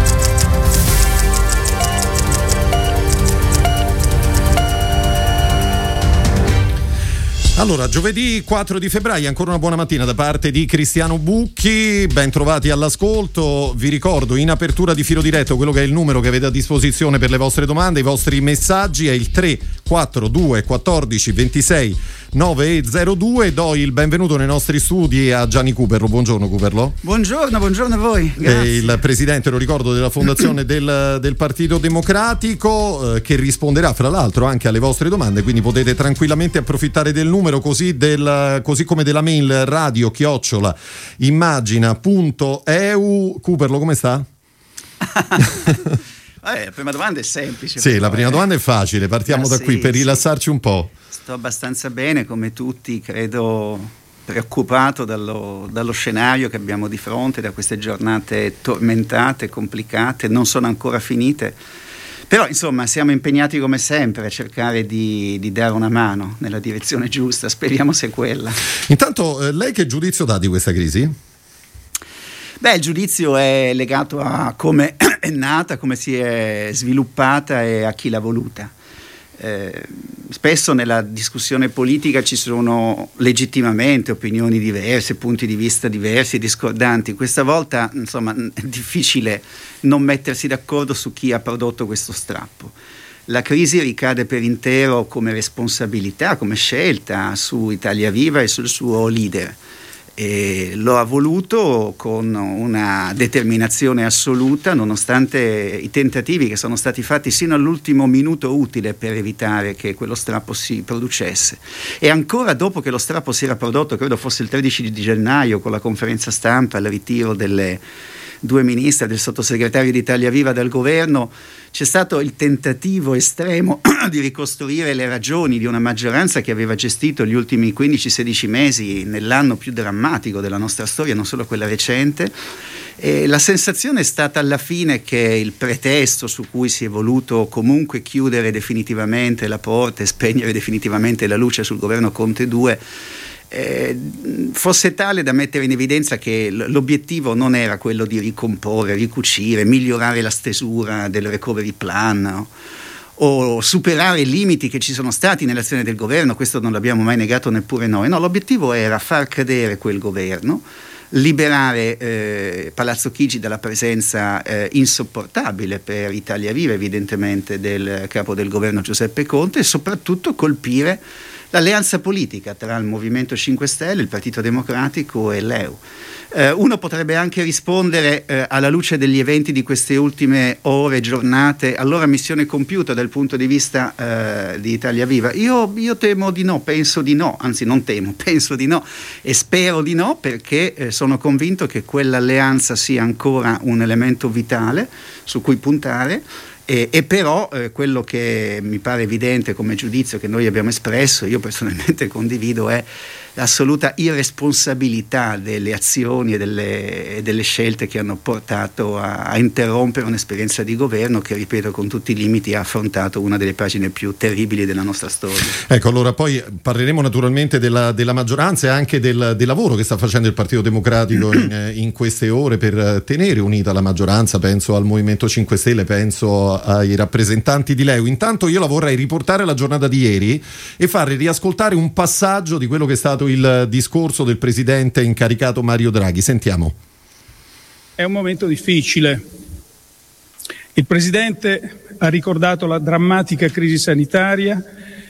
Allora, giovedì 4 di febbraio, ancora una buona mattina da parte di Cristiano Bucchi, ben trovati all'ascolto, vi ricordo in apertura di filo diretto quello che è il numero che avete a disposizione per le vostre domande, i vostri messaggi è il 342 14 26 902, do il benvenuto nei nostri studi a Gianni Cuperlo, buongiorno Cuperlo. Buongiorno, buongiorno a voi. Grazie. il presidente, lo ricordo, della fondazione del, del Partito Democratico eh, che risponderà fra l'altro anche alle vostre domande, quindi potete tranquillamente approfittare del numero numero così, del, così come della mail radio chiocciola immagina.eu. Cooperlo, come sta? eh, la prima domanda è semplice. Sì, la prima eh. domanda è facile, partiamo ah, da sì, qui per sì. rilassarci un po'. Sto abbastanza bene, come tutti, credo preoccupato dallo, dallo, scenario che abbiamo di fronte, da queste giornate tormentate, complicate, non sono ancora finite però insomma siamo impegnati come sempre a cercare di, di dare una mano nella direzione giusta, speriamo sia quella. Intanto eh, lei che giudizio dà di questa crisi? Beh, il giudizio è legato a come è nata, come si è sviluppata e a chi l'ha voluta. Eh, spesso nella discussione politica ci sono legittimamente opinioni diverse, punti di vista diversi, discordanti. Questa volta insomma, è difficile non mettersi d'accordo su chi ha prodotto questo strappo. La crisi ricade per intero come responsabilità, come scelta su Italia Viva e sul suo leader e lo ha voluto con una determinazione assoluta nonostante i tentativi che sono stati fatti sino all'ultimo minuto utile per evitare che quello strappo si producesse. E ancora dopo che lo strappo si era prodotto credo fosse il 13 di gennaio con la conferenza stampa il ritiro delle due ministri del sottosegretario di Italia Viva dal governo c'è stato il tentativo estremo di ricostruire le ragioni di una maggioranza che aveva gestito gli ultimi 15-16 mesi nell'anno più drammatico della nostra storia, non solo quella recente. E la sensazione è stata alla fine che il pretesto su cui si è voluto comunque chiudere definitivamente la porta e spegnere definitivamente la luce sul governo Conte 2 eh, fosse tale da mettere in evidenza che l'obiettivo non era quello di ricomporre, ricucire, migliorare la stesura del recovery plan. No? o superare i limiti che ci sono stati nell'azione del governo, questo non l'abbiamo mai negato neppure noi, no, l'obiettivo era far cadere quel governo, liberare eh, Palazzo Chigi dalla presenza eh, insopportabile per Italia Viva evidentemente del capo del governo Giuseppe Conte e soprattutto colpire l'alleanza politica tra il Movimento 5 Stelle, il Partito Democratico e l'EU. Eh, uno potrebbe anche rispondere eh, alla luce degli eventi di queste ultime ore, giornate, allora missione compiuta dal punto di vista eh, di Italia Viva. Io, io, temo di no, penso di no, anzi non temo, penso di no e spero di no perché eh, sono convinto che quell'alleanza sia ancora un elemento vitale su cui puntare e, e però eh, quello che mi pare evidente come giudizio che noi abbiamo espresso, io personalmente condivido, è l'assoluta irresponsabilità delle azioni e delle, delle scelte che hanno portato a, a, interrompere un'esperienza di governo che, ripeto, con tutti i limiti ha affrontato una delle pagine più terribili della nostra storia. Ecco, allora poi parleremo naturalmente della, della maggioranza e anche del, del, lavoro che sta facendo il Partito Democratico in, in, queste ore per tenere unita la maggioranza, penso al Movimento 5 Stelle, penso ai rappresentanti di Leu. Intanto io la vorrei riportare alla giornata di ieri e fare riascoltare un passaggio di quello che è stato ascoltato il discorso del presidente incaricato Mario Draghi. Sentiamo. È un momento difficile. Il presidente ha ricordato la drammatica crisi sanitaria